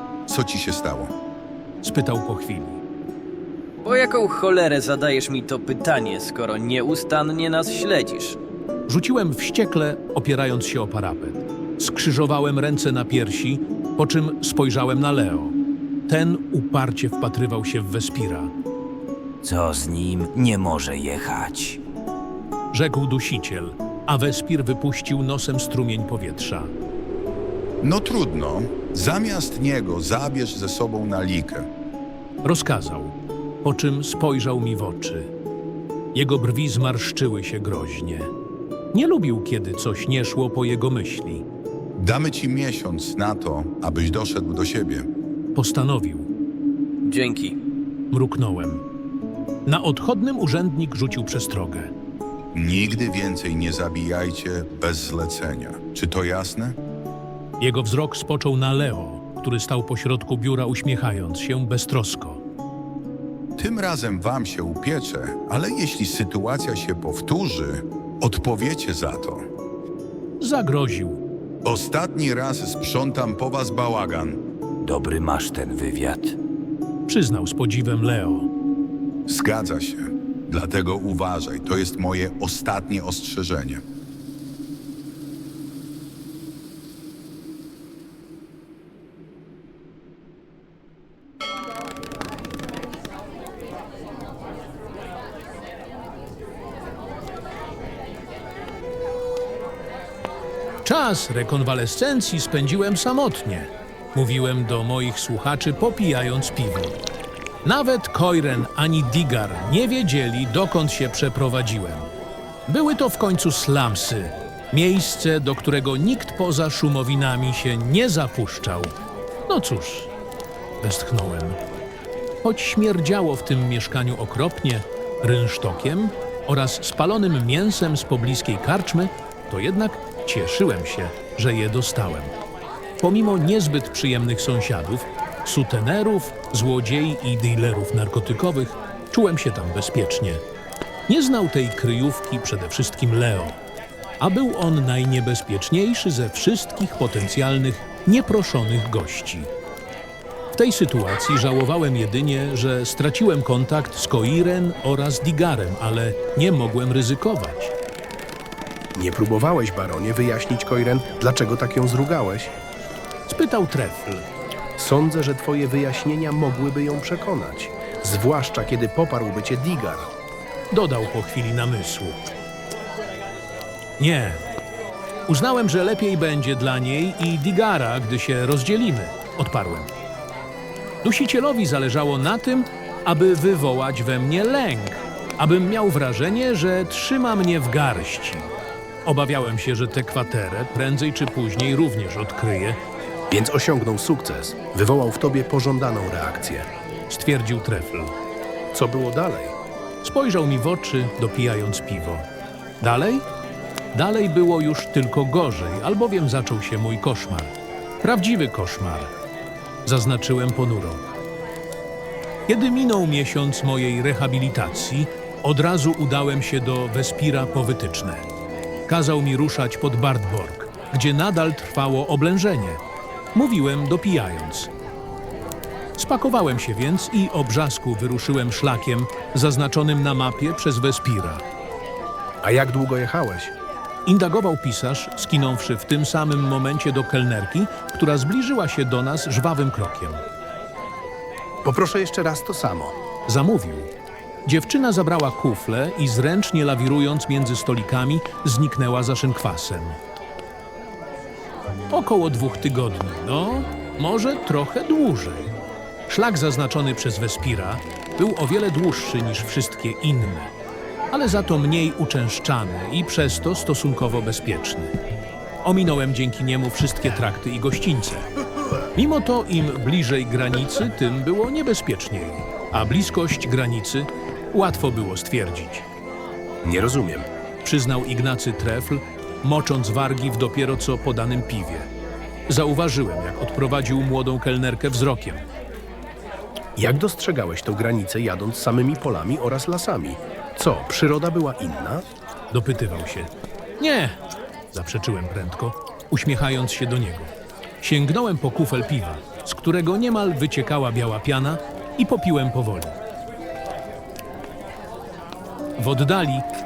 Co ci się stało? Spytał po chwili. Po jaką cholerę zadajesz mi to pytanie, skoro nieustannie nas śledzisz? Rzuciłem wściekle, opierając się o parapet. Skrzyżowałem ręce na piersi, Po czym spojrzałem na Leo. Ten uparcie wpatrywał się w Wespira. Co z nim nie może jechać? Rzekł dusiciel, a Wespir wypuścił nosem strumień powietrza. No trudno. Zamiast niego zabierz ze sobą na likę. Rozkazał, po czym spojrzał mi w oczy. Jego brwi zmarszczyły się groźnie. Nie lubił, kiedy coś nie szło po jego myśli. Damy ci miesiąc na to, abyś doszedł do siebie. Postanowił. Dzięki. Mruknąłem. Na odchodnym urzędnik rzucił przestrogę. Nigdy więcej nie zabijajcie bez zlecenia. Czy to jasne? Jego wzrok spoczął na Leo, który stał pośrodku biura uśmiechając się beztrosko. Tym razem wam się upiecze, ale jeśli sytuacja się powtórzy, odpowiecie za to. Zagroził. Ostatni raz sprzątam po was bałagan. Dobry masz ten wywiad. Przyznał z podziwem Leo. Zgadza się. Dlatego uważaj, to jest moje ostatnie ostrzeżenie. Czas rekonwalescencji spędziłem samotnie. Mówiłem do moich słuchaczy, popijając piwo. Nawet Koiren ani Digar nie wiedzieli, dokąd się przeprowadziłem. Były to w końcu slumsy, miejsce, do którego nikt poza szumowinami się nie zapuszczał. No cóż, westchnąłem. Choć śmierdziało w tym mieszkaniu okropnie, rynsztokiem oraz spalonym mięsem z pobliskiej karczmy, to jednak cieszyłem się, że je dostałem. Pomimo niezbyt przyjemnych sąsiadów, sutenerów, złodziei i dealerów narkotykowych, czułem się tam bezpiecznie. Nie znał tej kryjówki przede wszystkim Leo, a był on najniebezpieczniejszy ze wszystkich potencjalnych, nieproszonych gości. W tej sytuacji żałowałem jedynie, że straciłem kontakt z Koiren oraz Digarem, ale nie mogłem ryzykować. Nie próbowałeś, baronie, wyjaśnić Koiren, dlaczego tak ją zrugałeś? Spytał Trefl. Sądzę, że twoje wyjaśnienia mogłyby ją przekonać. Zwłaszcza kiedy poparłby cię Digar. Dodał po chwili namysłu. Nie. Uznałem, że lepiej będzie dla niej i Digara, gdy się rozdzielimy. Odparłem. Dusicielowi zależało na tym, aby wywołać we mnie lęk, abym miał wrażenie, że trzyma mnie w garści. Obawiałem się, że tę kwaterę prędzej czy później również odkryje, Więc osiągnął sukces. Wywołał w tobie pożądaną reakcję. stwierdził Trefl. Co było dalej? Spojrzał mi w oczy, dopijając piwo. Dalej? Dalej było już tylko gorzej, albowiem zaczął się mój koszmar. Prawdziwy koszmar. Zaznaczyłem ponuro. Kiedy minął miesiąc mojej rehabilitacji, od razu udałem się do Wespira po wytyczne. Kazał mi ruszać pod Bartborg, gdzie nadal trwało oblężenie. Mówiłem dopijając. Spakowałem się więc i o brzasku wyruszyłem szlakiem zaznaczonym na mapie przez Wespira. A jak długo jechałeś? Indagował pisarz, skinąwszy w tym samym momencie do kelnerki, która zbliżyła się do nas żwawym krokiem. Poproszę jeszcze raz to samo. Zamówił. Dziewczyna zabrała kufle i zręcznie lawirując między stolikami, zniknęła za szynkwasem. Około dwóch tygodni, no, może trochę dłużej. Szlak zaznaczony przez Wespira był o wiele dłuższy niż wszystkie inne, ale za to mniej uczęszczany i przez to stosunkowo bezpieczny. Ominąłem dzięki niemu wszystkie trakty i gościńce. Mimo to im bliżej granicy, tym było niebezpieczniej, a bliskość granicy łatwo było stwierdzić. Nie rozumiem. Przyznał Ignacy Trefl, mocząc wargi w dopiero co podanym piwie. Zauważyłem, jak odprowadził młodą kelnerkę wzrokiem. Jak dostrzegałeś tę granicę jadąc samymi polami oraz lasami? Co, przyroda była inna? Dopytywał się. Nie, zaprzeczyłem prędko, uśmiechając się do niego. Sięgnąłem po kufel piwa, z którego niemal wyciekała biała piana i popiłem powoli. W oddali,